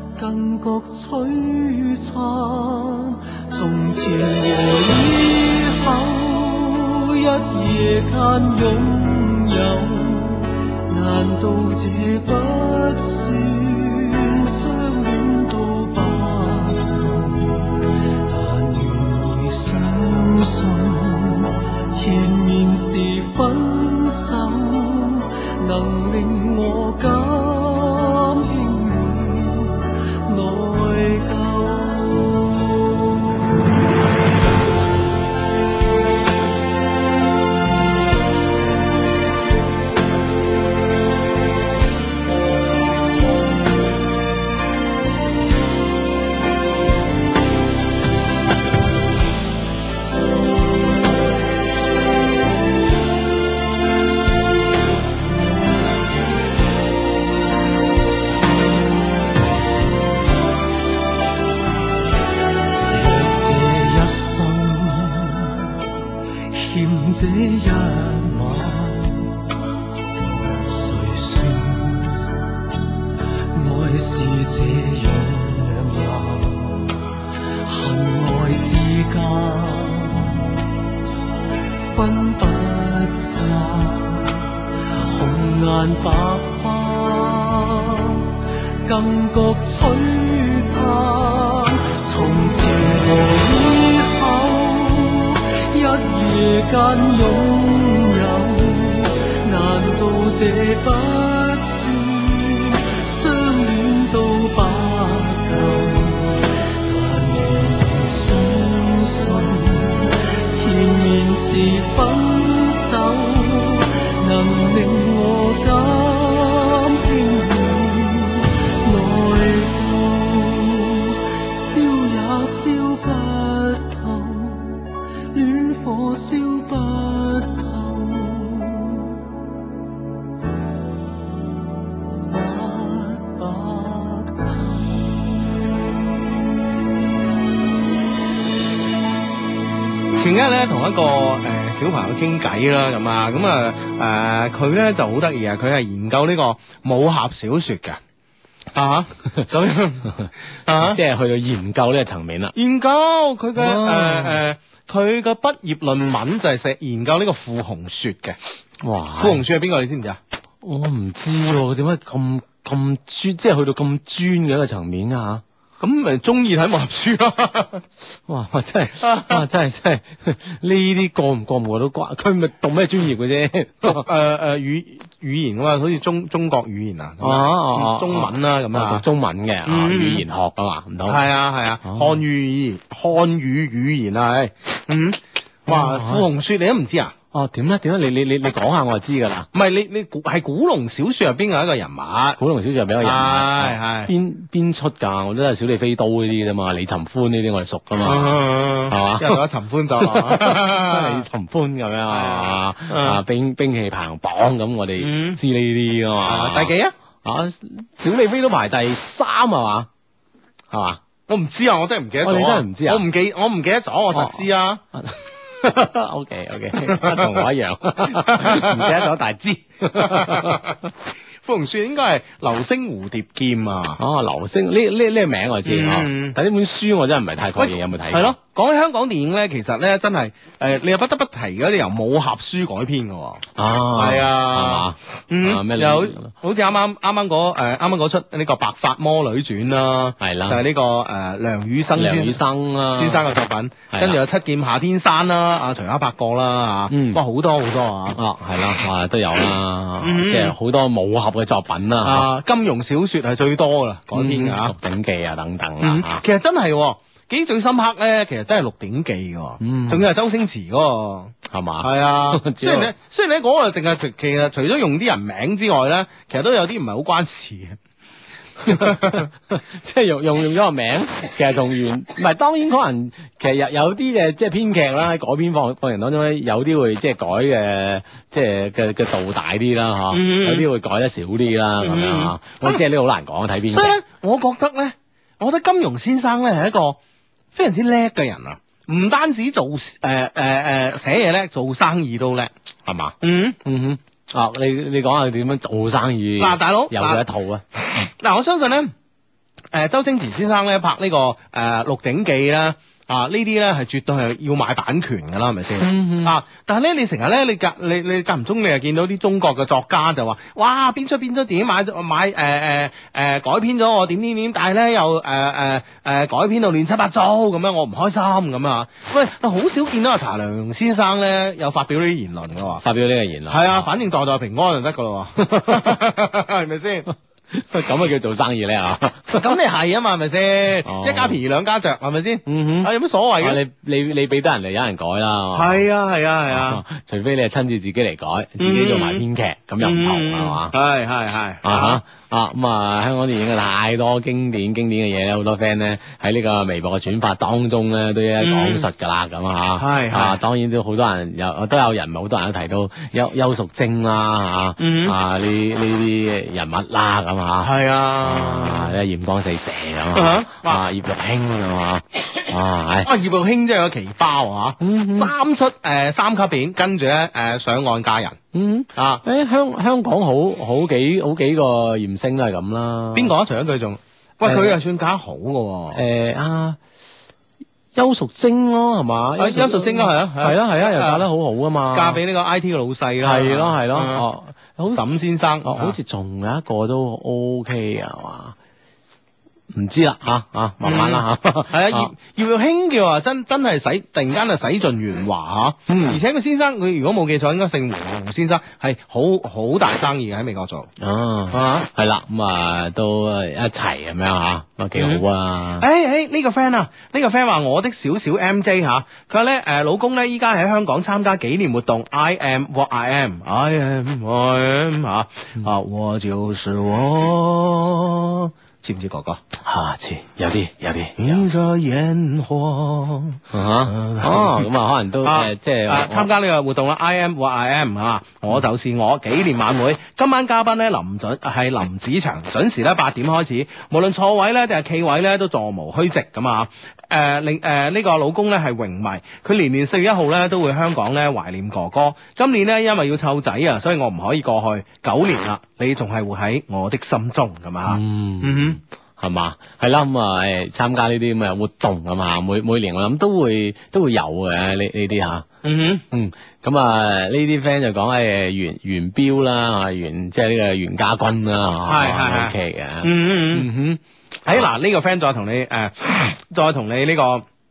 更覺璀璨。從前和以後，一夜間擁有，難道這不算相戀到白頭？但願意相信，前面是分手，能令我減輕內疚。若這一生欠這一晚，誰說愛是這樣難？恨愛之間分不散，紅顏白髮。更覺璀璨。從前和以後，一夜間擁有，難道這不算相戀到白頭？但願你相信，前面是分手，能令我減輕內疚，燒也燒不透，戀火燒不透，不不嗯前一日咧同一個誒、呃小朋友傾偈啦，咁啊，咁啊誒佢咧就好得意啊，佢係研究呢個武俠小説嘅，啊哈咁樣 啊哈即係去到研究呢個層面啦。研究佢嘅誒誒哦。佢嘅畢業論文就係寫研究呢個傅紅雪嘅，哇傅紅雪係邊個你知唔知啊？我唔知喎，點解咁咁專，即係去到咁專嘅一個層面啊咁咪中意睇武俠書咯，嚇！哇，哇真係， 哇真係真係，呢啲過唔過唔過都關，佢咪讀咩專業嘅啫？ 讀誒誒語語呃言啊嘛，好似中中國語言啊，咁啊中文啦咁啊讀中文嘅啊嗯語言學啊嘛，唔通？係啊係啊，哦漢語語言，漢語語言啊，係，嗯，哇，哦傅紅雪你都唔知啊？哦，點咧？點咧？你你你你講下我就知㗎啦。唔係你你古係古龍小説入邊嘅一個人物，古龍小説入面有個人物，係係邊邊出㗎？我都係小李飛刀呢啲啫嘛，李尋歡呢啲我哋熟㗎嘛。嗯係哦嘛因為嗰尋 歡作樂李尋歡咁樣啊，啊嗯啊兵兵器排行榜咁，我嗯哋知呢啲㗎啊，嘛。第幾啊？啊？小李飛刀排第三係嘛？係嘛？我唔知啊，我真係唔記得咗。哦你真係唔知啊我唔記，我唔記得咗，我實知啊。 O K O K，同我一 樣，唔記得咗大知。傅紅雪應該係流星蝴蝶劍啊。哦，流星呢呢呢個名我知啊嗯，但呢本書我真係唔係太確認有冇睇過。係咯，，講起香港電影咧，其實咧真係誒、呃你又不得不提嗰啲由武俠書改編嘅喎、啊，係係啊嘛，啊嗯，咩有女好似啱啱啱啱嗰誒啱啱嗰出呢個《白髮魔女傳》啦，係啦就係呢個誒梁羽生梁先羽生啊啦，先生嘅作品，係啦跟住有《七劍下天山》啦，啊徐克拍過啦，啊，嗯哇好多好多啊，啊，係啦，哇都有啦，嗯即係好多武俠嘅作品啦，啊金庸小説係最多噶啦，改編嘅啊，《嚇鹿，鼎記》啊等等嗯啦，其實真係喎，記憶最深刻咧，其實真係《鹿鼎記》嘅，嗯仲要係周星馳嗰個。嚇係嘛？，係 啊雖然咧，雖然咧嗰個淨係其實除咗用啲人名之外咧，其實都有啲唔係好關事嘅。 即係用用用咗個名，其實同原唔係當然可能其實有有啲嘅即係編劇啦，喺改編方過程當中咧，有啲會即係改嘅即係嘅嘅度大啲啦嚇，嗯有啲會改得少啲啦咁樣嗯嚇，我即係呢個好難講睇編所以劇咧，我覺得咧，我覺得金庸先生咧係一個非常之叻嘅人啊！唔單止做誒誒誒寫嘢叻，做生意都叻。係嘛？嗯，嗯哼，啊你你講下點樣做生意？嗱大佬有嗱咗一套啊，嗱，我相信咧，誒、周星馳先生咧拍呢、個誒《鹿鼎記》啦，啊呢啲咧係絕對係要買版權㗎啦，係咪先？嗯啊！但係咧，你成日咧，你隔你你間唔中，你又見到啲中國嘅作家就話：，哇，邊出邊出電影買咗買誒誒誒改編咗我點點點，但係咧又誒誒誒改編到亂七八糟咁樣，我唔開心咁啊！喂，好少見到阿查良先生咧有發表呢啲言論嘅喎。發表呢個言論係啊，反正代代平安就得㗎咯喎， 係咪先？咁啊叫做生意咧嚇。 咁你係啊嘛，係咪先？哦一家便宜兩家着，係咪先？嗯啊，有乜所謂啊嘅？你你你俾得人哋有人改啦，嘛係啊，係啊，係嗯啊，，除非你係親自自己嚟改，自己做埋編劇，咁又唔同嗯係嘛？係係係啊哈啊咁啊！香港電影嘅太多經典經典嘅嘢咧，好多 friend 咧喺呢個微博嘅轉發當中咧都一一講述㗎啦，咁啊嚇。係係啊，當然都好多人有都有人，唔係好多人都提到邱邱淑貞啦嚇，嗯啊呢呢啲人物啦咁啊嚇。係啊！啊。呢艷光四射咁啊啊，哇啊葉玉卿咁啊，啊唉啊，葉玉卿真係個奇包啊！嗯哼三出誒、呃三級片，跟住咧誒上岸嫁人嗯。啊！誒香香港好好幾好幾個艷星都係咁啦。邊個啊？除咗佢仲，喂誒佢又算嫁好嘅喎、誒啊，邱淑貞咯，係嘛？啊邱淑貞咯係啊係啊係啦係啊，又嫁得好好啊嘛。嫁俾呢個 I T 嘅老細啦，係咯係咯，啊哦，好沈先生，哦，好似仲有一個都 OK 啊係嘛？唔知啦嚇嚇，慢慢啦嚇。係啊，葉葉玉卿嘅話真真係使突然間就使盡元華嚇，嗯而且個先生佢如果冇記錯應該姓胡胡先生，係好好大生意嘅喺美國做啊，啊！係啦，咁啊都一齊咁樣嚇，咁啊幾好啊。誒誒呢個 friend 啊，呢、個 friend 話我的小小 MJ 嚇、佢話咧誒老公咧依家喺香港參加紀念活動，I am what I am，I am I am 嚇啊嗯我就是我，知唔知哥哥？下次啊有啲有啲。迎着煙火。啊哦，咁啊，可能都啊誒，即係啊參加呢個活動啦，I am what I am 啊，我就是我紀念晚會。今晚嘉賓咧林準啊係林子祥，準時咧八點開始，無論坐位咧定係企位咧都座無虛席咁啊。誒令誒呢個老公咧係榮迷，佢年年四月一號咧都會香港咧懷念哥哥。今年咧因為要湊仔啊，所以我唔可以過去。九年啦，你仲係活喺我的心中咁啊。嗯嗯，係嘛？係啦，咁啊誒，參加呢啲咁嘅活動咁啊，每每年我諗都會都會有嘅呢呢啲嚇。嗯嗯，咁啊呢啲 friend 就講誒袁袁彪啦，啊袁即係呢個袁家軍啦，係係係 o k 哼，嘅。嗯嗯。嗯喺嗱呢個 friend 再同你誒、呃再同你呢、個。